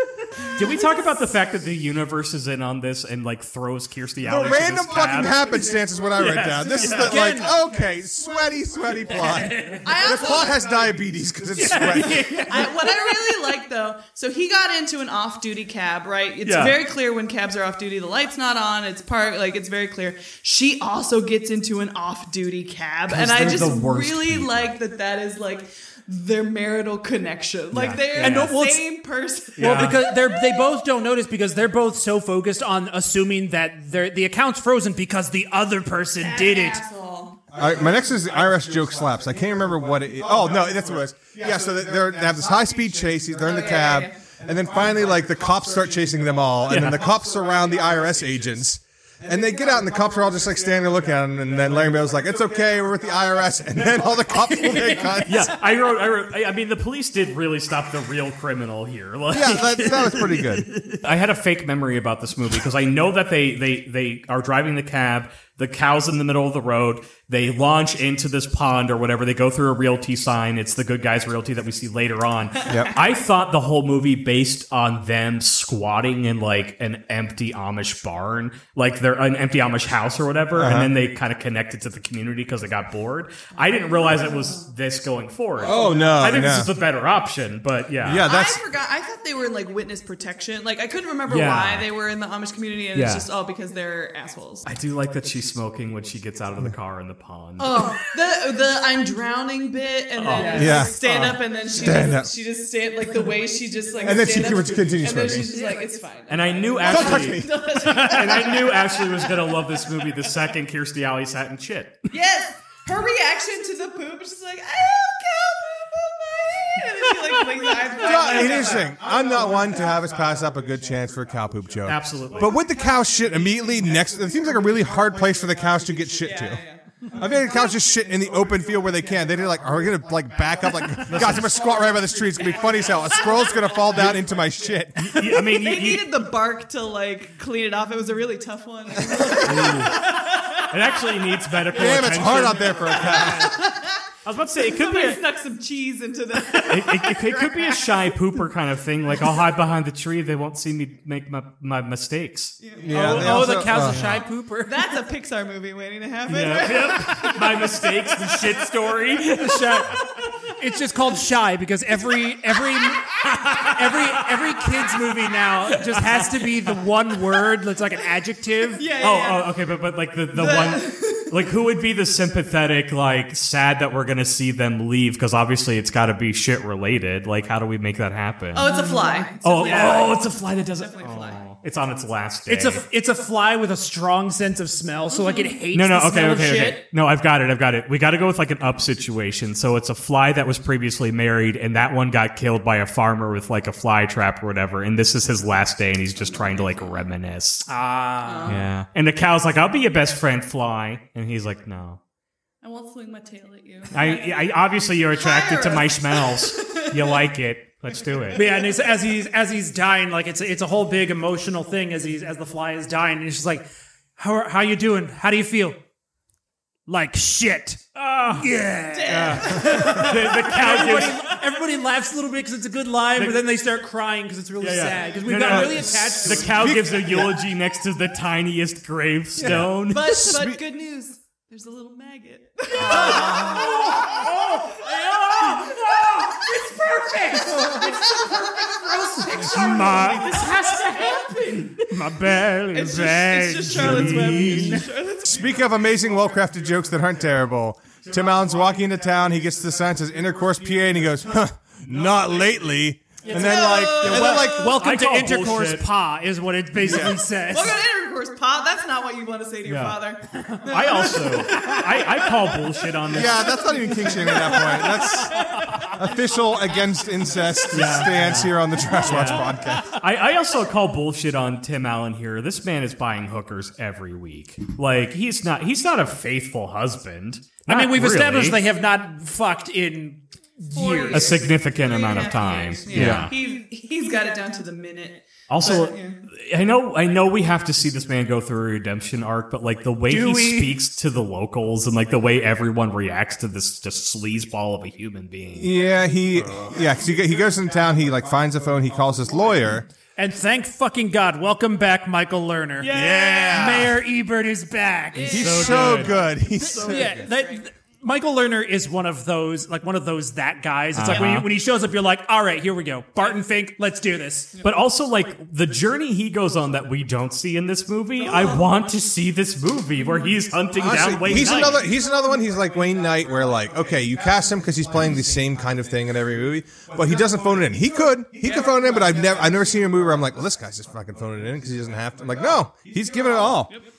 Did we talk about the fact that the universe is in on this and like throws Kirstie The out? random fucking happenstance is what I write down. This is the Again. like okay, sweaty, sweaty plot. The I also, plot has diabetes because it's sweaty. I, what I really like though, so he got into an off-duty cab, right? It's Yeah. very clear when cabs are off-duty. The light's not on. It's parked. Like it's very clear. She also gets into an off-duty cab, and I they're just the worst really people. like that. That is like their marital connection. Like they're And the no- well, it's- same person. Well, because they're they both don't notice because they're both so focused on assuming that their the account's frozen because the other person did it. Asshole. All right, my next is IRS joke slaps. I can't remember what it. Oh no, that's what it was. Yeah, so they- they're, they have this high speed chase. They're in the cab, and then finally, like the cops start chasing them all, and then the cops surround the IRS agents. And they get out, and the cops are all just like standing there looking at them. And then Larry Bell's like, "It's okay, we're with the IRS." And then all the cops pull their guns. Yeah, I wrote. I wrote. I I mean, the police did really stop the real criminal here. Like, yeah, that, that was pretty good. I had a fake memory about this movie because I know that they they they are driving the cab. The cow's in the middle of the road. They launch into this pond or whatever. They go through a realty sign. It's the good guys realty that we see later on. Yep. I thought the whole movie based on them squatting in like an empty Amish barn, like they're an empty Amish house or whatever, Uh-huh. and then they kind of connected to the community because they got bored. I didn't realize it was this going forward. Oh, no, I think no. this is the better option, but yeah, Yeah, I that's forgot. I thought they were in like witness protection. Like I couldn't remember Yeah. why they were in the Amish community, and Yeah. it's just all because they're assholes. I do like that she's smoking when she gets out of the car in the pond. Oh, the the I'm drowning bit, and then Oh, Yeah. Oh. like, stand up, and then she Stand just, up. she just stand like the way she just like And then she stand up, keeps- continues and then smoking. she's just like it's fine. And I knew don't touch Ashley. me. and I knew Ashley was gonna love this movie the second Kirstie Alley sat in shit. yes, her reaction to the poop, she's like I have cow poop on my hand, and then she like blinks her eyes. Yeah, here's the thing. I'm not one to have us pass up a good chance for a cow poop joke. Absolutely. But would the cow shit immediately next? It seems like a really hard place for the cows to get shit to. I think the cows just shit in the open field where they can. They did like, are we gonna like back up? Like, guys, I'm gonna squat right by the street. It's gonna be funny as hell. A squirrel's gonna fall down into my shit. I mean, you, They you, needed the bark to like clean it off. It was a really tough one. it actually needs medical Damn, it's attention. hard out there for a cow. I was about to say it could be. Somebody A, it, snuck some cheese into the. it- it could be a shy pooper kind of thing. Like I'll hide behind the tree; they won't see me make my, my mistakes. Yeah, they oh, also- the cow's uh, a shy pooper. That's a Pixar movie waiting to happen. Yep, yep. My mistakes, the shit story. It's just called shy because every every every every kids movie now just has to be the one word that's like an adjective. Yeah, yeah, yeah. Oh, oh, okay, but but like the, the one, like who would be the sympathetic, like sad that we're gonna see them leave because obviously it's got to be shit related. Like, how do we make that happen? Oh, it's a fly. oh, yeah. oh, it's a fly that doesn't. Definitely a fly. oh. it's on its last day. It's a it's a fly with a strong sense of smell, so like it hates no, no, the okay, smell okay, of shit. okay. No, I've got it. I've got it. We got to go with like an up situation. So it's a fly that was previously married, and that one got killed by a farmer with like a fly trap or whatever. And this is his last day, and he's just trying to like reminisce. Ah, yeah. And the cow's like, "I'll be your best friend, fly," and he's like, "No." I won't swing my tail at you. I, I obviously you're attracted to my smells. You like it. Let's do but it. yeah, and it's, as he's as he's dying, like it's it's a whole big emotional thing as he's as the fly is dying, and he's just like, "How are- how you doing? How do you feel?" Like shit. The, Ah. the cow gives. Everybody, everybody laughs a little bit because it's a good line, but then they start crying because it's really yeah. sad. Because we've No, got no, really attached. to The cow gives a eulogy next to the tiniest gravestone. But, but good news. There's a little maggot. my, this has to happen. My belly It's is just, it's just Charlotte's Web. It's just Charlotte's Speak of amazing, well crafted jokes that aren't terrible. Tim Allen's walking into town. He gets the sign says intercourse PA, and he goes, huh, "Not lately." And then like, and then like, Like, welcome I to call intercourse, bullshit. pa, is what it basically says. Welcome to intercourse, Pop. That's not what you want to say to your Yeah. father. I also, I, I call bullshit on this. Yeah, that's not even king shaming at that point. That's official against incest stance here on the Trash Watch podcast. I, I also call bullshit on Tim Allen here. This man is buying hookers every week. Like he's not, he's not a faithful husband. I mean, Not we've really. established they have not fucked in four a years. significant Three and amount a of half time. years. Yeah. He, he's got it down to the minute. Also, But, yeah. I know, I know, we have to see this man go through a redemption arc, but like the way he speaks to the locals and like the way everyone reacts to this just sleazeball of a human being. Yeah, he yeah, 'cause he, go- he goes in town. He like finds a phone. He calls his lawyer. And thank fucking God, welcome back, Michael Lerner. Yeah. Mayor Ebert is back. He's so, good. He's so yeah, that, th- Michael Lerner is one of those, like one of those that guys. It's like when he, Uh-huh. when he shows up, you're like, all right, here we go, Barton Fink, let's do this. But also, like the journey he goes on that we don't see in this movie. I want to see this movie where he's hunting down Honestly, Wayne he's Knight. another. He's another one. He's like Wayne Knight, where like, okay, you cast him because he's playing the same kind of thing in every movie, but he doesn't phone it in. He could, he could phone it in, but I've never, I've never seen a movie where I'm like, well, this guy's just fucking phoning it in because he doesn't have to. I'm like, no, he's giving it all.